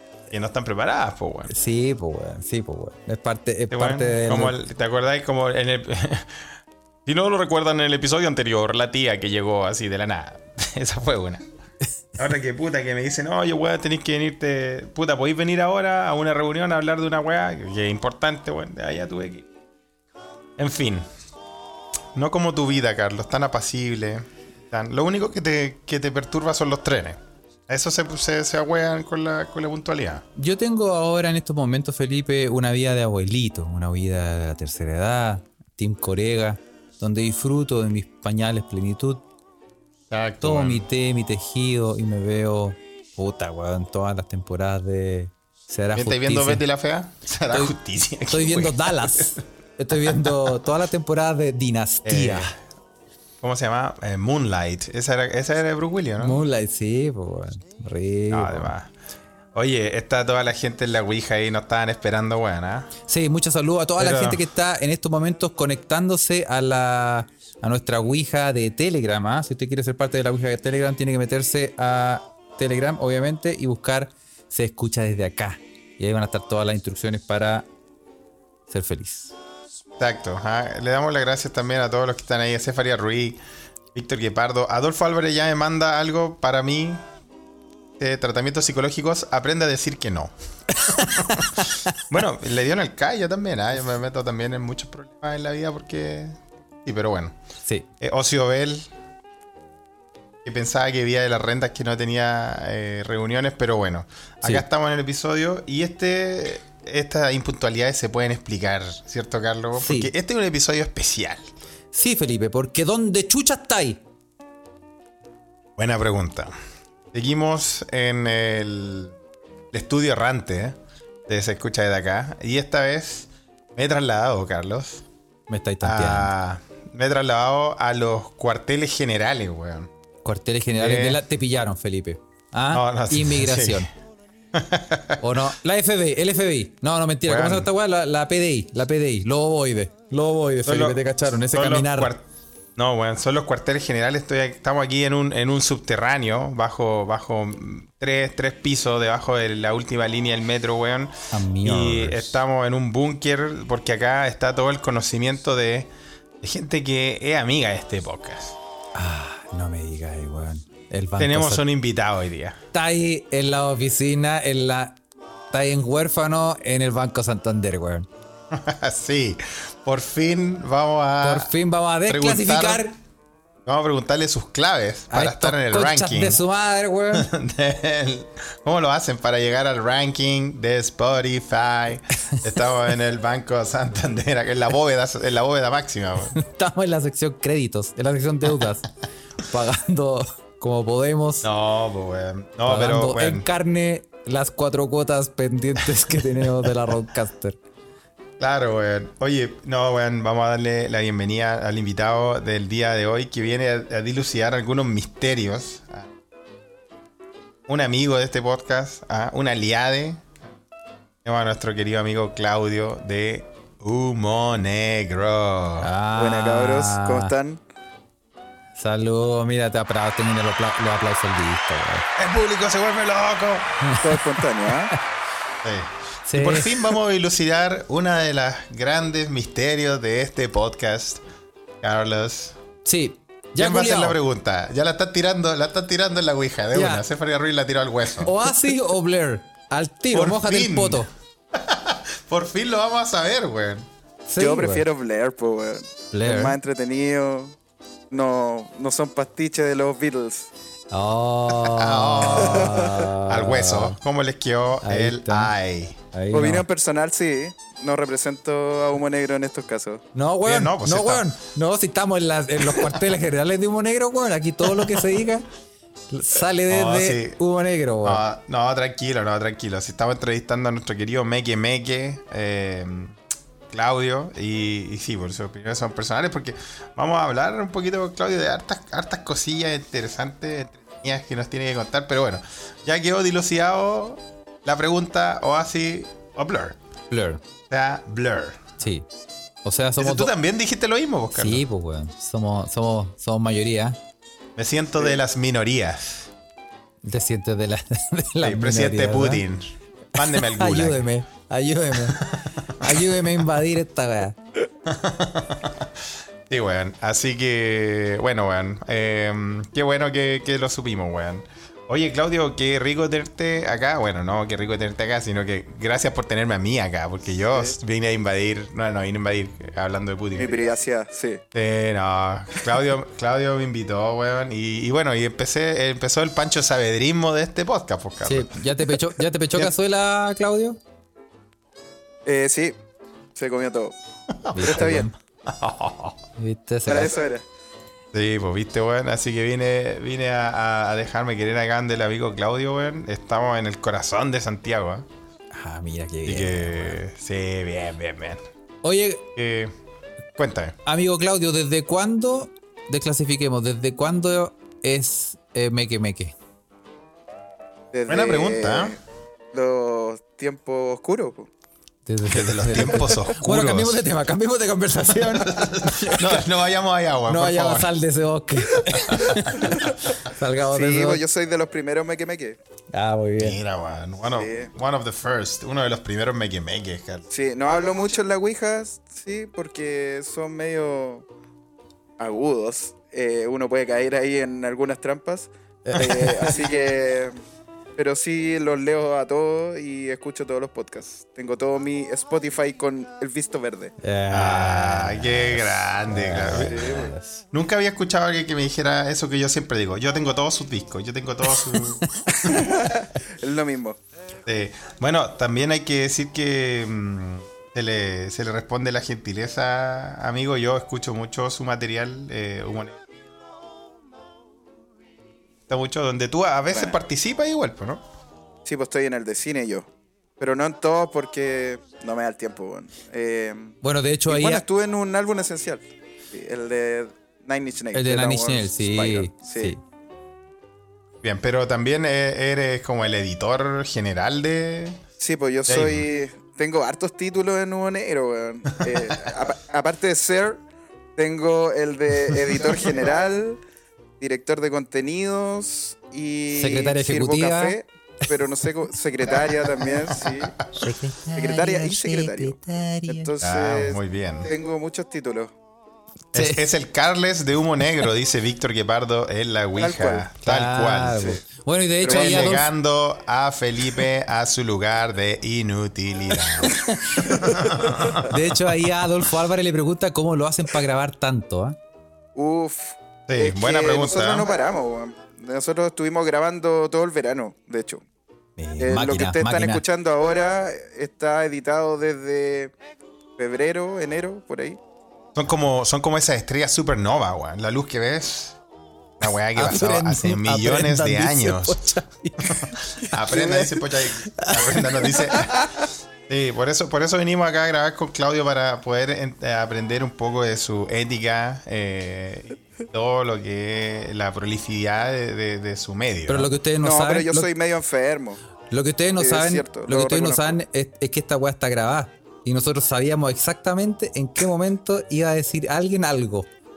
que no están preparadas, pues, weón. Sí, pues weón. Sí, pues weón. Es parte, es parte de. como el- ¿Te acordáis como en el... si no lo recuerdan en el episodio anterior, la tía que llegó así de la nada. Esa fue una. Ahora que puta que me dicen, oye weón, tenéis que venirte. Puta, podéis venir ahora a una reunión a hablar de una weá que es importante, weón. De allá tuve que ir. En fin. No como tu vida, Carlos, tan apacible. Tan... Lo único que te, que te perturba son los trenes. Eso se, se, se agüean con la, con la puntualidad. Yo tengo ahora en estos momentos, Felipe, una vida de abuelito, una vida de la tercera edad, Team Corega, donde disfruto de mis pañales plenitud, Exacto. todo mi té, mi tejido y me veo, puta, weón, todas las temporadas de Se hará ¿Estáis viendo. Betty la Fea? Se hará Estoy- justicia. Estoy viendo. Dallas. Estoy viendo toda la temporada de Dinastía. Eh, ¿Cómo se llama? Eh, Moonlight. Esa era, esa era de Bruce Willis, ¿no? Moonlight, sí, pues, weón. Rico. No, además. Oye, está toda la gente en la Ouija y nos estaban esperando, weón, ¿ah? Sí, muchos saludos a toda la gente que está en estos momentos conectándose a la a nuestra Ouija de Telegram. ¿ah? Si usted quiere ser parte de la Ouija de Telegram, tiene que meterse a Telegram, obviamente, y buscar Se escucha desde acá. Y ahí van a estar todas las instrucciones para ser feliz. Exacto. ajá. Le damos las gracias también a todos los que están ahí. A Cefaria Ruiz, Víctor Guepardo. Adolfo Álvarez ya me manda algo para mí. Tratamientos psicológicos, aprende a decir que no. bueno, le dio en el callo también. ¿ah? Yo me meto también en muchos problemas en la vida porque. Sí, pero bueno. Sí. Eh, Ocio Bell, que pensaba que vivía de las rentas que no tenía eh, reuniones, pero bueno, acá Sí. estamos en el episodio y este estas impuntualidades se pueden explicar, ¿cierto, Carlos? Sí. Porque este es un episodio especial. Sí, Felipe, porque ¿dónde chucha está ahí? Buena pregunta. Seguimos en el estudio errante ¿eh? Se Escucha desde acá y esta vez me he trasladado, Carlos, Me estáis tanteando. a, me he trasladado a los cuarteles generales, weón. Cuarteles generales Eh. de la... Te pillaron, Felipe. ¿Ah? No, no, sí, Inmigración. sí. ¿O no? La FBI, el FBI. No, no, mentira. ¿Cómo se llama esta weá? La, PDI, la PDI. Loboide. Loboide, Felipe, los- te cacharon. Ese caminar. No, bueno, son los cuarteles generales. Estoy, estamos aquí en un, en un subterráneo, bajo, bajo tres, tres pisos, debajo de la última línea del metro, weón. Amigos. Y estamos en un búnker porque acá está todo el conocimiento de, de gente que es amiga de este podcast. Ah, no me digas, weón. El banco Tenemos un invitado hoy día. Está ahí en la oficina, en la. Está ahí en huérfano en el Banco Santander, weón. sí, por fin vamos a. Por fin vamos a desclasificar Vamos a preguntarle sus claves para estar en el ranking. de su madre, weón. ¿Cómo lo hacen para llegar al ranking de Spotify? Estamos en el Banco Santander, en la bóveda, en la bóveda máxima. weón. Estamos en la sección créditos, en la sección deudas. pagando como podemos. No, pues weón. No, pero en carne las cuatro cuotas pendientes que tenemos de la Roadcaster. Claro, weón. Oye, no, weón, vamos a darle la bienvenida al invitado del día de hoy que viene a, dilucidar algunos misterios. a Un amigo de este podcast, a un aliade. Tenemos a nuestro querido amigo Claudio de Humo Negro. Ah, Buenas cabros, ¿cómo están? Saludos, mira, te aplausos, tengo los, apla- los aplausos. El público se vuelve loco. Todo espontáneo, ¿ah? Sí. Sí. Y por fin vamos a dilucidar una de las grandes misterios de este podcast. Carlos. Sí, ya ¿Quién va a hacer la pregunta? Ya la están tirando, la están tirando en la ouija de Ya. una. Stephanie Ruiz la tiró al hueso. Oasis o Blair. Al tiro, Por mójate fin. el poto. Por fin lo vamos a saber, weón. Sí, Yo weón. prefiero Blair, pues, weón. Blair. Es más entretenido. No, no son pastiches de los Beatles. Oh. Al hueso. ¿Cómo les quedó Ahí el está. ay? Ahí Opinión no. personal, sí. No represento a Humo Negro en estos casos. No, weón. Bien, no, no, pues está- weón. No, si estamos en, las- en los cuarteles generales de Humo Negro, weón. Aquí todo lo que se diga sale desde No, sí. Humo Negro, weón. No, no, tranquilo, no, tranquilo. Si estamos entrevistando a nuestro querido Meque Meque, eh, Claudio, y, y sí, por sus opiniones son personales, porque vamos a hablar un poquito con Claudio de hartas, hartas cosillas interesantes, entretenidas que nos tiene que contar, pero bueno, ya quedó dilucidado la pregunta Oasis o Blur. Blur. O sea, Blur. Sí. O sea, somos. Tú también dijiste lo mismo, vos, Carlos. Sí, pues, weón. Somos, somos, somos mayoría. Me siento de las minorías. Te sientes de la. De la Sí, presidente. Putin. Mándeme gulag. Ayúdeme, ayúdeme. ayúdeme a invadir esta weá. Sí, weón. Así que, bueno, weón. Eh, qué bueno que, que lo supimos, weón. Oye, Claudio, qué rico tenerte acá. Bueno, no, qué rico tenerte acá, sino que gracias por tenerme a mí acá, porque yo vine a invadir, no, no, vine a invadir hablando de Putin. Mi privacidad, sí. Sí, no, Claudio, Claudio me invitó, weón. Y, y bueno, y empecé, empezó el pancho sabedrismo de este podcast, pues, Carlos. Sí, ¿ya te pechó, ya te pechó cazuela, Claudio? Eh, sí, se comió todo. Pero está bien. ¿Viste? Se Para eso era. Sí, pues viste, weón. Así que vine, vine a, dejarme querer acá del amigo Claudio, weón. Estamos en el corazón de Santiago, ¿eh? Ah, mira qué bien. que, sí, bien, bien, bien. Oye, Eh, cuéntame. amigo Claudio, ¿desde cuándo, desclasifiquemos, desde cuándo es eh, Meque Meque? Desde Buena pregunta, ¿eh? Los tiempos oscuros. po. Desde, Desde los tiempos oscuros. Bueno, cambiemos de tema, cambiemos de conversación. No, no vayamos allá, weón. no vayamos a sal de ese bosque. Salgamos de Sí, ese bosque. yo soy de los primeros meque meque. Ah, muy bien. Mira, weón. One of, Sí. one of the first. Uno de los primeros make Carlos. Sí, no hablo mucho en la Ouija, sí, porque son medio agudos. Eh, uno puede caer ahí en algunas trampas. Eh, así que. Pero sí los leo a todos y escucho todos los podcasts. Tengo todo mi Spotify con el visto verde. Ah, qué grande, claro. Nunca había escuchado a alguien que me dijera eso que yo siempre digo. Yo tengo todos sus discos, yo tengo todos sus. Es lo mismo. Eh, bueno, también hay que decir que mm, se, le, se le responde la gentileza, amigo. Yo escucho mucho su material. Eh, humor- Está mucho donde tú a veces Bueno. participas igual, pues, ¿no? Sí, pues estoy en el de cine yo. Pero no en todos porque no me da el tiempo, weón. Eh, Bueno, de hecho y ahí... bueno, estuve en un álbum esencial. Sí, el de Nine Inch Nails. el de Nine Inch Nails, sí, Spiral. sí. Bien, pero también eh, eres como el editor general de. Sí, pues yo soy. Tengo hartos títulos en Nuevo Negro, weón. Eh, apa- aparte de ser, Tengo el de editor general, director de contenidos y Secretaria ejecutiva. café, pero no sé, secretaria también, sí. Secretaria y secretario. Entonces, Ah, muy bien. tengo muchos títulos. Es, Sí. es el Carles de humo negro, dice Víctor Guepardo en la Ouija. cual. Tal Claro, cual. po. Bueno, y de hecho ahí Llegando a Felipe a su lugar de inutilidad. de hecho ahí a Adolfo Álvarez le pregunta cómo lo hacen para grabar tanto, ¿ah? Uf. Sí, es buena que pregunta. Nosotros ¿eh? no paramos, weón. Nosotros estuvimos grabando todo el verano, de hecho. Eh, Eh, lo que máquina, ustedes están escuchando ahora está editado desde febrero, enero, por ahí. Son como, son como esas estrellas supernova, weón. La luz que ves. La weá que pasó Aprendan- hace millones de aprendan, años. Pocha. Aprenda, dice Pocha. Aprenda, nos dice. Sí, por eso, por eso venimos acá a grabar con Claudio para poder en- eh, aprender un poco de su ética, eh, todo lo que es la prolificidad de, de- de su medio. Pero ¿no? lo que ustedes no, No, saben, pero yo lo, soy medio enfermo. lo que ustedes no saben, cierto, lo lo que ustedes no saben es, es que esta weá está grabada y nosotros sabíamos exactamente en qué momento iba a decir alguien algo.